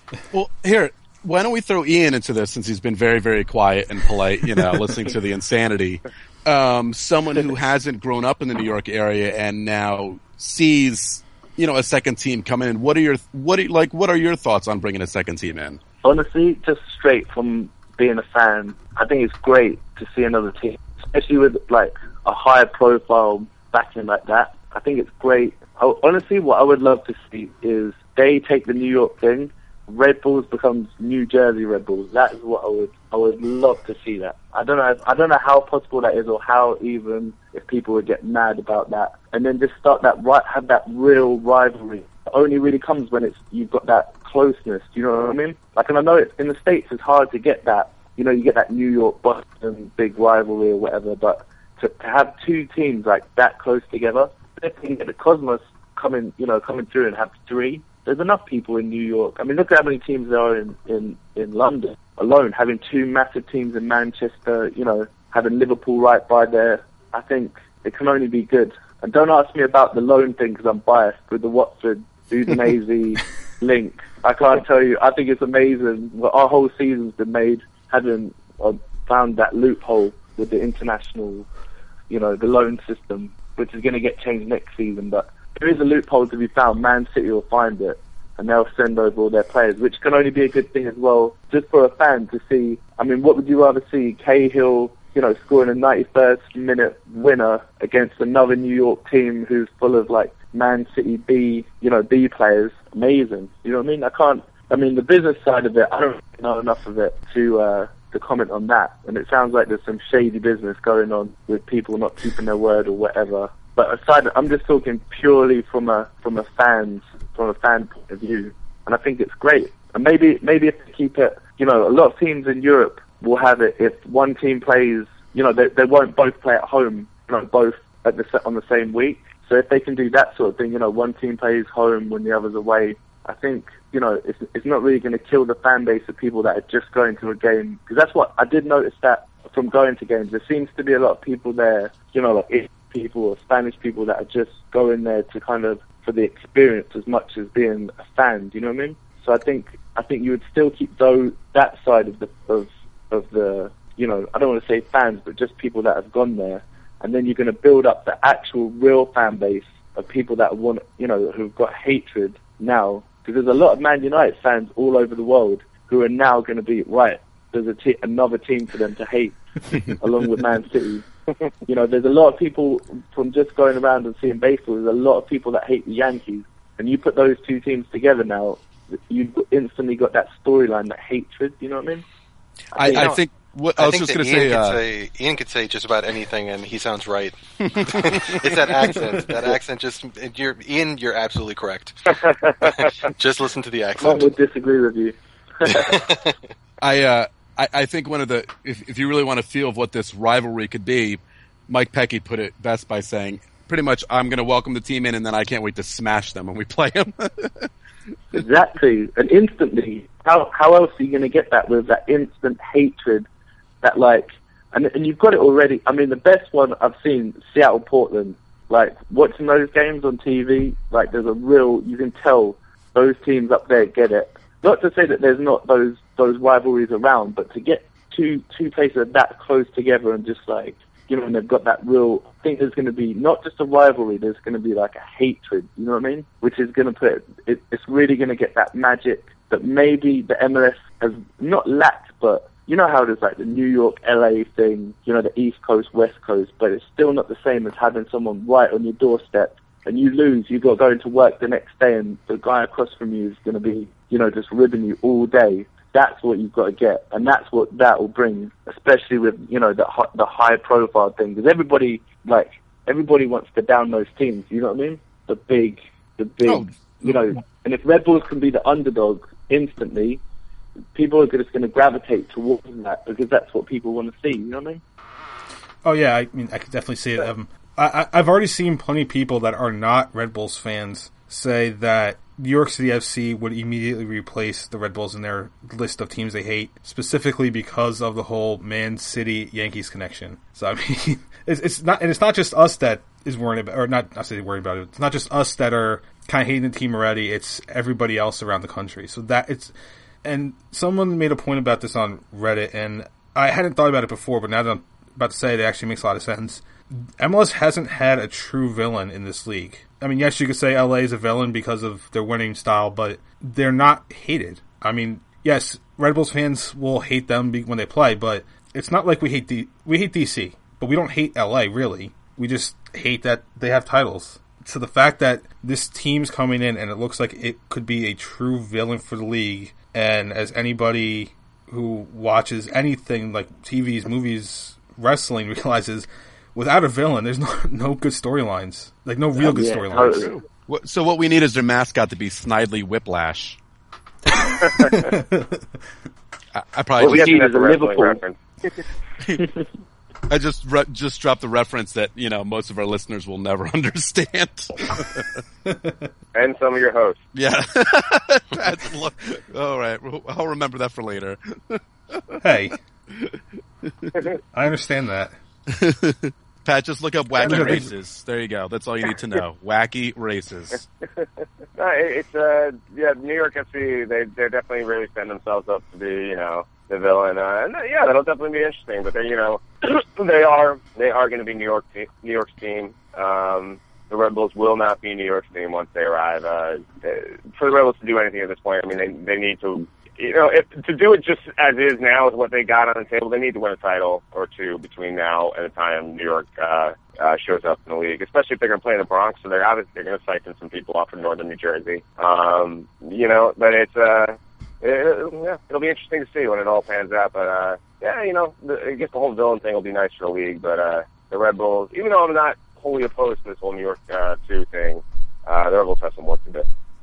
Well, here, why don't we throw Ian into this since he's been very, very quiet and polite, you know, listening to the insanity. Um, someone who hasn't grown up in the New York area and now sees, you know, a second team come in. What are your, what are, like, what are your thoughts on bringing a second team in? honestly, just straight from being a fan, I think it's great to see another team, especially with like a higher profile backing like that. I think it's great. I, honestly, what I would love to see is they take the New York thing, Red Bulls becomes New Jersey Red Bulls. That is what I would I would love to see that. I don't know I don't know how possible that is or how even if people would get mad about that. And then just start that right have that real rivalry. It only really comes when it's you've got that closeness. Do you know what I mean? Like, and I know it's in the states it's hard to get that. You know, you get that New York Boston big rivalry or whatever, but to, to have two teams like that close together, if you can get the Cosmos coming, you know, coming through and have three. There's enough people in New York. I mean, look at how many teams there are in, in, in London alone. Having two massive teams in Manchester, you know, having Liverpool right by there. I think it can only be good. And don't ask me about the loan thing because I'm biased with the Watford Udinese link. I can't tell you. I think it's amazing. Our whole season's been made having uh, found that loophole with the international, you know, the loan system, which is going to get changed next season. But there is a loophole to be found. Man City will find it, and they'll send over all their players, which can only be a good thing as well, just for a fan to see. I mean, what would you rather see? Cahill, you know, scoring a 91st minute winner against another New York team who's full of like Man City B, you know, B players. Amazing. You know what I mean? I can't. I mean, the business side of it, I don't know enough of it to uh, to comment on that. And it sounds like there's some shady business going on with people not keeping their word or whatever. But aside, I'm just talking purely from a from a fans from a fan point of view, and I think it's great. And maybe maybe if they keep it, you know, a lot of teams in Europe will have it if one team plays, you know, they they won't both play at home, you know, both at the on the same week. So if they can do that sort of thing, you know, one team plays home when the other's away, I think you know it's it's not really going to kill the fan base of people that are just going to a game because that's what I did notice that from going to games. There seems to be a lot of people there, you know, like people or Spanish people that are just going there to kind of for the experience as much as being a fan. Do you know what I mean? So I think I think you would still keep though that side of the of of the you know I don't want to say fans, but just people that have gone there, and then you're going to build up the actual real fan base of people that want you know who've got hatred now because there's a lot of Man United fans all over the world who are now going to be right. There's a te- another team for them to hate, along with Man City. You know, there's a lot of people from just going around and seeing baseball. There's a lot of people that hate the Yankees, and you put those two teams together now, you've instantly got that storyline, that hatred. You know what I mean? I, I know, think, what, I, I, was think just that going to Ian say, uh, say Ian could say just about anything, and he sounds right. it's that accent. That accent just you're Ian. You're absolutely correct. just listen to the accent. I would disagree with you. I, uh, I, I think one of the, if, if you really want to feel of what this rivalry could be, Mike Petke put it best by saying, pretty much, I'm going to welcome the team in and then I can't wait to smash them when we play them. Exactly, and instantly. How how else are you going to get that with that instant hatred? That like, and and you've got it already. I mean, the best one I've seen, Seattle Portland. Like watching those games on TV, like there's a real. You can tell those teams up there get it. Not to say that there's not those those rivalries around, but to get two two places that close together and just like you know, and they've got that real. I think there's going to be not just a rivalry. There's going to be like a hatred. You know what I mean? Which is going to put it. It's really going to get that magic that maybe the MLS has not lacked, but you know how there's like the New York, LA thing. You know, the East Coast, West Coast, but it's still not the same as having someone right on your doorstep. And you lose, you've got to go into work the next day, and the guy across from you is going to be, you know, just ribbing you all day. That's what you've got to get, and that's what that will bring, especially with you know the the high profile thing. Because everybody like everybody wants to down those teams. You know what I mean? The big, the big, Oh. you know. And if Red Bulls can be the underdog instantly, people are just going to gravitate towards that because that's what people want to see. You know what I mean? Oh yeah, I mean I could definitely see it. Um, I, I've already seen plenty of people that are not Red Bulls fans say that New York City FC would immediately replace the Red Bulls in their list of teams they hate, specifically because of the whole Man City Yankees connection. So I mean, it's, it's not, and it's not just us that is worried about, or not, not say worried about it. It's not just us that are kind of hating the team already. It's everybody else around the country. So that it's, and someone made a point about this on Reddit, and I hadn't thought about it before, but now that I'm about to say it, it actually makes a lot of sense. MLS hasn't had a true villain in this league. I mean, yes, you could say LA is a villain because of their winning style, but they're not hated. I mean, yes, Red Bulls fans will hate them when they play, but it's not like we hate D- we hate DC, but we don't hate LA really. We just hate that they have titles. So the fact that this team's coming in and it looks like it could be a true villain for the league, and as anybody who watches anything like TVs, movies, wrestling realizes, without a villain, there's no no good storylines, like no real good Yeah, storylines. So what we need is their mascot to be Snidely Whiplash. I, I probably Well, we just, need that's is a a Liverpool. reference. I just re- just dropped the reference that you know most of our listeners will never understand. And some of your hosts. yeah, That's, look, all right, I'll remember that for later. Hey, I understand that. Pat, just look up wacky races. There you go. That's all you need to know. Wacky races. No, it's uh, yeah, New York FC. They they're definitely really setting themselves up to be, you know, the villain. Uh, and uh, yeah, that'll definitely be interesting. But they, you know, they are they are going to be New York te- New York's team. Um, the Red Bulls will not be New York's team once they arrive. Uh, they- for the Red Bulls to do anything at this point, I mean, they they need to. You know, if, to do it just as is now with what they got on the table, they need to win a title or two between now and the time New York uh, uh, shows up in the league. Especially if they're going to play in the Bronx, so they're obviously they're going to siphon some people off in northern New Jersey. Um, you know, but it's uh, it, yeah, it'll be interesting to see when it all pans out. But uh, yeah, you know, the, I guess the whole villain thing will be nice for the league. But uh, the Red Bulls, even though I'm not wholly opposed to this whole New York uh, two thing, uh, the Red Bulls have some work to do.